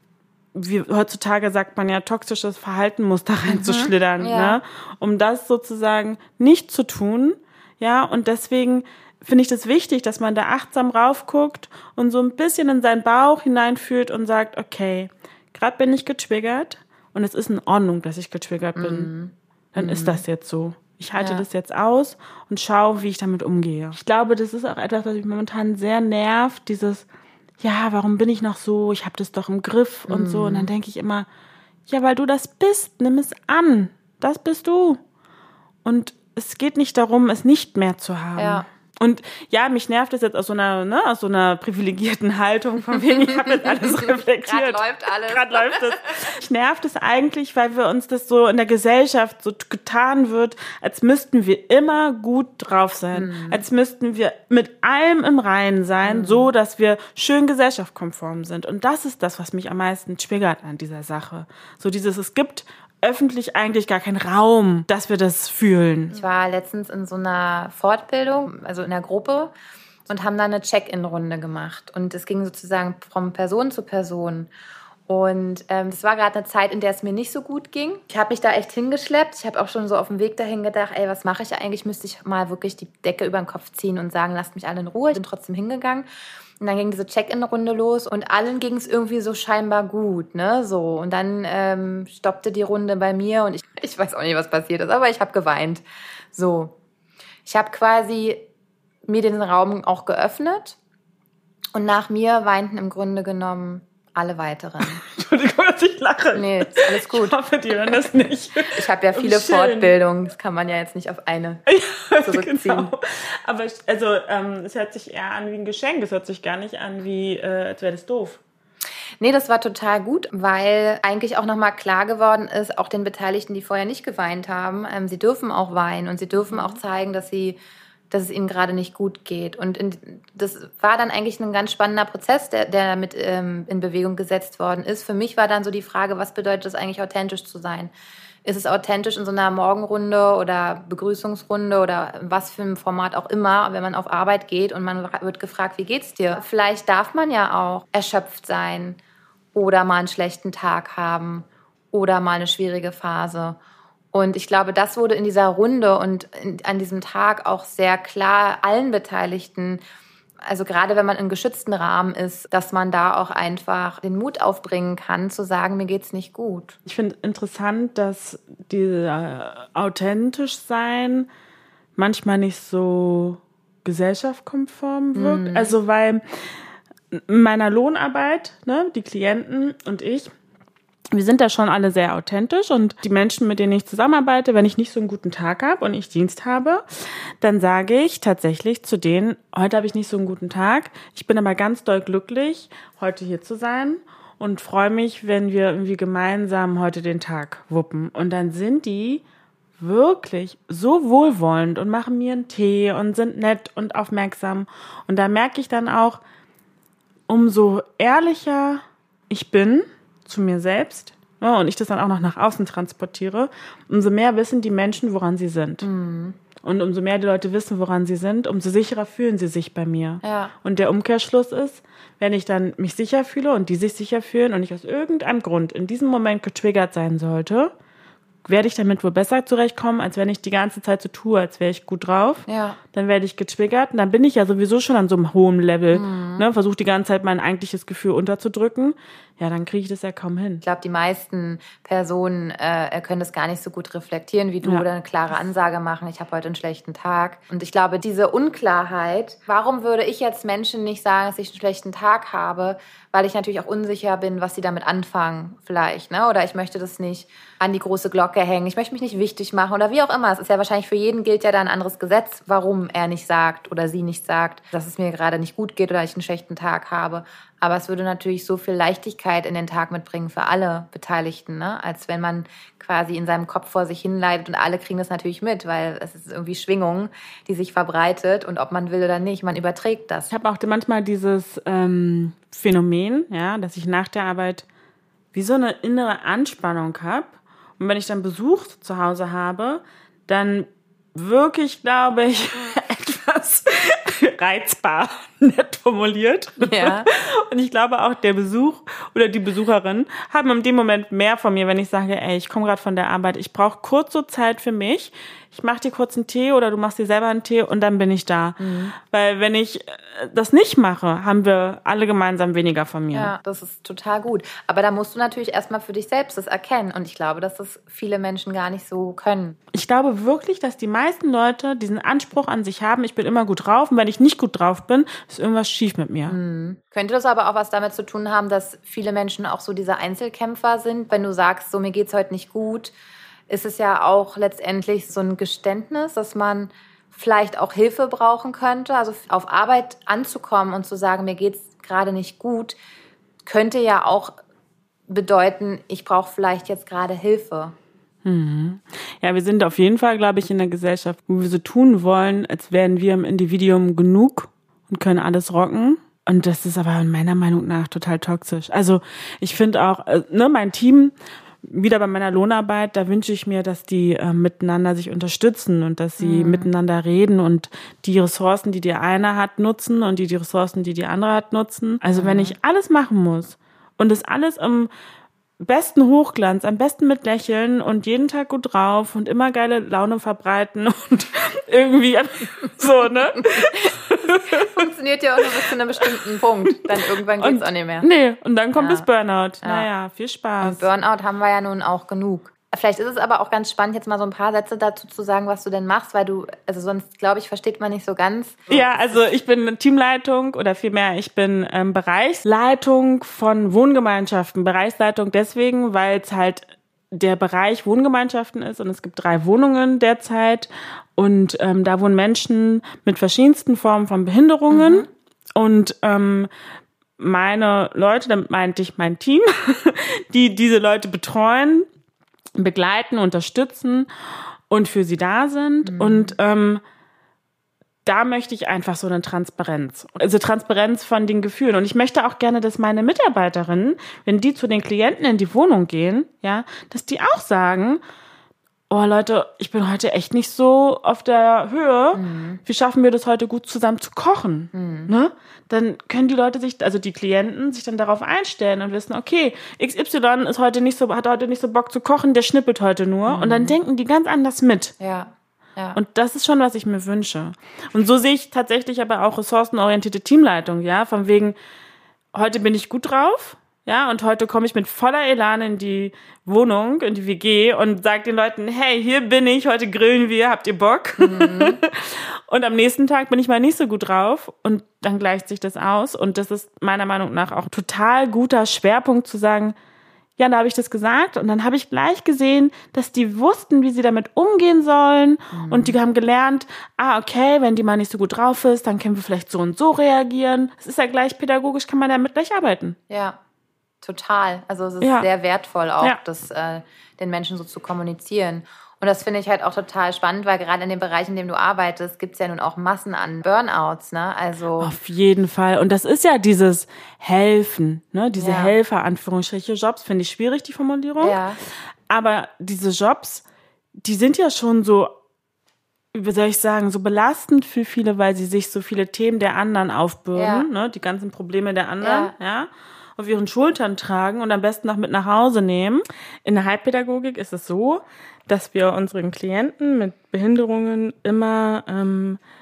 wie heutzutage sagt man ja, toxisches Verhaltenmuster mhm. reinzuschlittern, mhm, ja. ne? Um das sozusagen nicht zu tun, ja, und deswegen finde ich das wichtig, dass man da achtsam raufguckt und so ein bisschen in seinen Bauch hineinfühlt und sagt, okay, gerade bin ich getriggert und es ist in Ordnung, dass ich getriggert bin. Mhm. Dann mhm. ist das jetzt so. Ich halte ja. das jetzt aus und schaue, wie ich damit umgehe. Ich glaube, das ist auch etwas, was mich momentan sehr nervt, dieses, ja, warum bin ich noch so? Ich habe das doch im Griff und so. Und dann mhm. denke ich immer, ja, weil du das bist, nimm es an. Das bist du. Und es geht nicht darum, es nicht mehr zu haben. Ja. Und ja, mich nervt das jetzt aus so einer, ne, aus so einer privilegierten Haltung, von wegen ich habe jetzt alles reflektiert. Gerade läuft alles. Gerade läuft es. Ich nervt es eigentlich, weil wir uns das so in der Gesellschaft so getan wird, als müssten wir immer gut drauf sein, mhm. als müssten wir mit allem im Reinen sein, mhm. so dass wir schön gesellschaftskonform sind. Und das ist das, was mich am meisten triggert an dieser Sache. So dieses, es gibt öffentlich eigentlich gar keinen Raum, dass wir das fühlen. Ich war letztens in so einer Fortbildung, also in einer Gruppe und haben da eine Check-in-Runde gemacht. Und es ging sozusagen von Person zu Person. Und ähm, das war gerade eine Zeit, in der es mir nicht so gut ging. Ich habe mich da echt hingeschleppt. Ich habe auch schon so auf dem Weg dahin gedacht, ey, was mache ich eigentlich? Müsste ich mal wirklich die Decke über den Kopf ziehen und sagen, lasst mich alle in Ruhe. Ich bin trotzdem hingegangen. Und dann ging diese Check-in-Runde los und allen ging es irgendwie so scheinbar gut, ne? So. Und dann ähm, stoppte die Runde bei mir und ich, ich weiß auch nicht, was passiert ist, aber ich habe geweint. So. Ich habe quasi mir den Raum auch geöffnet und nach mir weinten im Grunde genommen alle weiteren. Entschuldigung, dass ich lache. Nee, ist alles gut. Ich hoffe, die hören das nicht. Ich habe ja viele oh, Fortbildungen, das kann man ja jetzt nicht auf eine ja, zurückziehen. Genau. Aber also ähm, es hört sich eher an wie ein Geschenk, es hört sich gar nicht an wie, äh, als wäre das doof. Nee, das war total gut, weil eigentlich auch nochmal klar geworden ist, auch den Beteiligten, die vorher nicht geweint haben, ähm, sie dürfen auch weinen und sie dürfen mhm. auch zeigen, dass sie dass es ihnen gerade nicht gut geht. Und in, das war dann eigentlich ein ganz spannender Prozess, der, der damit ähm, in Bewegung gesetzt worden ist. Für mich war dann so die Frage, was bedeutet es eigentlich, authentisch zu sein? ist es authentisch in so einer Morgenrunde oder Begrüßungsrunde oder was für ein Format auch immer, wenn man auf Arbeit geht und man wird gefragt, wie geht's dir? Vielleicht darf man ja auch erschöpft sein oder mal einen schlechten Tag haben oder mal eine schwierige Phase. Und ich glaube, das wurde in dieser Runde und an diesem Tag auch sehr klar allen Beteiligten also gerade wenn man in geschützten Rahmen ist, dass man da auch einfach den Mut aufbringen kann, zu sagen, mir geht's nicht gut. Ich finde interessant, dass dieser authentisch sein manchmal nicht so gesellschaftskonform wirkt. Mhm. Also weil in meiner Lohnarbeit, ne, die Klienten und ich, wir sind da schon alle sehr authentisch und die Menschen, mit denen ich zusammenarbeite, wenn ich nicht so einen guten Tag habe und ich Dienst habe, dann sage ich tatsächlich zu denen, heute habe ich nicht so einen guten Tag. Ich bin aber ganz doll glücklich, heute hier zu sein und freue mich, wenn wir irgendwie gemeinsam heute den Tag wuppen. Und dann sind die wirklich so wohlwollend und machen mir einen Tee und sind nett und aufmerksam. Und da merke ich dann auch, umso ehrlicher ich bin, zu mir selbst ja, und ich das dann auch noch nach außen transportiere, umso mehr wissen die Menschen, woran sie sind. Mhm. Und umso mehr die Leute wissen, woran sie sind, umso sicherer fühlen sie sich bei mir. Ja. Und der Umkehrschluss ist, wenn ich dann mich sicher fühle und die sich sicher fühlen und ich aus irgendeinem Grund in diesem Moment getriggert sein sollte, werde ich damit wohl besser zurechtkommen, als wenn ich die ganze Zeit so tue, als wäre ich gut drauf. Ja. Dann werde ich getriggert und dann bin ich ja sowieso schon an so einem hohen Level. Mhm. Ne, Versuche die ganze Zeit mein eigentliches Gefühl unterzudrücken. Ja, dann kriege ich das ja kaum hin. Ich glaube, die meisten Personen äh, können das gar nicht so gut reflektieren wie du ja. oder eine klare Ansage machen, ich habe heute einen schlechten Tag. Und ich glaube, diese Unklarheit, warum würde ich jetzt Menschen nicht sagen, dass ich einen schlechten Tag habe, weil ich natürlich auch unsicher bin, was sie damit anfangen vielleicht. Ne? Oder ich möchte das nicht an die große Glocke hängen. Ich möchte mich nicht wichtig machen oder wie auch immer. Es ist ja wahrscheinlich für jeden gilt ja da ein anderes Gesetz, warum er nicht sagt oder sie nicht sagt, dass es mir gerade nicht gut geht oder ich einen schlechten Tag habe. Aber es würde natürlich so viel Leichtigkeit in den Tag mitbringen für alle Beteiligten, ne? als wenn man quasi in seinem Kopf vor sich hinleitet und alle kriegen das natürlich mit, weil es ist irgendwie Schwingung, die sich verbreitet und ob man will oder nicht, man überträgt das. Ich habe auch manchmal dieses ähm, Phänomen, ja, dass ich nach der Arbeit wie so eine innere Anspannung habe. Und wenn ich dann Besuch zu Hause habe, dann wirklich, glaube ich, etwas reizbar nett formuliert. Ja. Und ich glaube auch der Besuch oder die Besucherin haben in dem Moment mehr von mir, wenn ich sage, ey, ich komme gerade von der Arbeit, ich brauche kurz so Zeit für mich ich mache dir kurz einen Tee oder du machst dir selber einen Tee und dann bin ich da. Mhm. Weil wenn ich äh, das nicht mache, haben wir alle gemeinsam weniger von mir. Ja, das ist total gut. Aber da musst du natürlich erstmal für dich selbst das erkennen. Und ich glaube, dass das viele Menschen gar nicht so können. Ich glaube wirklich, dass die meisten Leute diesen Anspruch an sich haben, ich bin immer gut drauf und wenn ich nicht gut drauf bin, ist irgendwas schief mit mir. Mhm. Könnte das aber auch was damit zu tun haben, dass viele Menschen auch so diese Einzelkämpfer sind? Wenn du sagst, so mir geht's heute nicht gut, ist es ja auch letztendlich so ein Geständnis, dass man vielleicht auch Hilfe brauchen könnte. Also auf Arbeit anzukommen und zu sagen, mir geht es gerade nicht gut, könnte ja auch bedeuten, ich brauche vielleicht jetzt gerade Hilfe. Mhm. Ja, wir sind auf jeden Fall, glaube ich, in einer Gesellschaft, wo wir so tun wollen, als wären wir im Individuum genug und können alles rocken. Und das ist aber meiner Meinung nach total toxisch. Also ich finde auch, äh, ne, mein Team wieder bei meiner Lohnarbeit, da wünsche ich mir, dass die äh, miteinander sich unterstützen und dass sie mhm. miteinander reden und die Ressourcen, die die eine hat, nutzen und die die Ressourcen, die die andere hat, nutzen. Also mhm. wenn ich alles machen muss und das alles im besten Hochglanz, am besten mit Lächeln und jeden Tag gut drauf und immer geile Laune verbreiten und irgendwie so, ne? Funktioniert ja auch nur bis zu einem bestimmten Punkt. Dann irgendwann geht's und, auch nicht mehr. Nee, und dann kommt ja. das Burnout. Ja. Naja, viel Spaß. Und Burnout haben wir ja nun auch genug. Vielleicht ist es aber auch ganz spannend, jetzt mal so ein paar Sätze dazu zu sagen, was du denn machst, weil du, also sonst glaube ich, versteht man nicht so ganz. Ja, also ich bin Teamleitung oder vielmehr, ich bin ähm, Bereichsleitung von Wohngemeinschaften. Bereichsleitung deswegen, weil es halt der Bereich Wohngemeinschaften ist und es gibt drei Wohnungen derzeit und ähm, da wohnen Menschen mit verschiedensten Formen von Behinderungen mhm. und ähm, meine Leute, damit meinte ich mein Team, die diese Leute betreuen, begleiten, unterstützen und für sie da sind. Mhm. Und ähm, da möchte ich einfach so eine Transparenz. Also Transparenz von den Gefühlen. Und ich möchte auch gerne, dass meine Mitarbeiterinnen, wenn die zu den Klienten in die Wohnung gehen, ja, dass die auch sagen, oh Leute, ich bin heute echt nicht so auf der Höhe. Mhm. Wie schaffen wir das heute gut zusammen zu kochen? Mhm. Ne? Dann können die Leute sich, also die Klienten, sich dann darauf einstellen und wissen, okay, XY ist heute nicht so, hat heute nicht so Bock zu kochen, der schnippelt heute nur. Mhm. Und dann denken die ganz anders mit. Ja. Ja. Und das ist schon, was ich mir wünsche. Und so sehe ich tatsächlich aber auch ressourcenorientierte Teamleitung, ja, von wegen, heute bin ich gut drauf, ja, und heute komme ich mit voller Elan in die Wohnung, in die WG und sage den Leuten, hey, hier bin ich, heute grillen wir, habt ihr Bock? Mhm. und am nächsten Tag bin ich mal nicht so gut drauf und dann gleicht sich das aus. Und das ist meiner Meinung nach auch total guter Schwerpunkt zu sagen, ja, da habe ich das gesagt und dann habe ich gleich gesehen, dass die wussten, wie sie damit umgehen sollen mhm. und die haben gelernt, ah, okay, wenn die mal nicht so gut drauf ist, dann können wir vielleicht so und so reagieren. Es ist ja gleich pädagogisch, kann man damit gleich arbeiten. Ja. Total. Also es ist ja. sehr wertvoll auch, ja. das äh, den Menschen so zu kommunizieren. Und das finde ich halt auch total spannend, weil gerade in dem Bereich, in dem du arbeitest, gibt es ja nun auch Massen an Burnouts, ne? Also auf jeden Fall. Und das ist ja dieses Helfen, ne? Diese ja. Helfer, Anführungsstriche Jobs, finde ich schwierig, die Formulierung. Ja. Aber diese Jobs, die sind ja schon so, wie soll ich sagen, so belastend für viele, weil sie sich so viele Themen der anderen aufbürden, ja. ne? Die ganzen Probleme der anderen, ja. ja? auf ihren Schultern tragen und am besten noch mit nach Hause nehmen. In der Heilpädagogik ist es so, dass wir unseren Klienten mit Behinderungen immer ähm,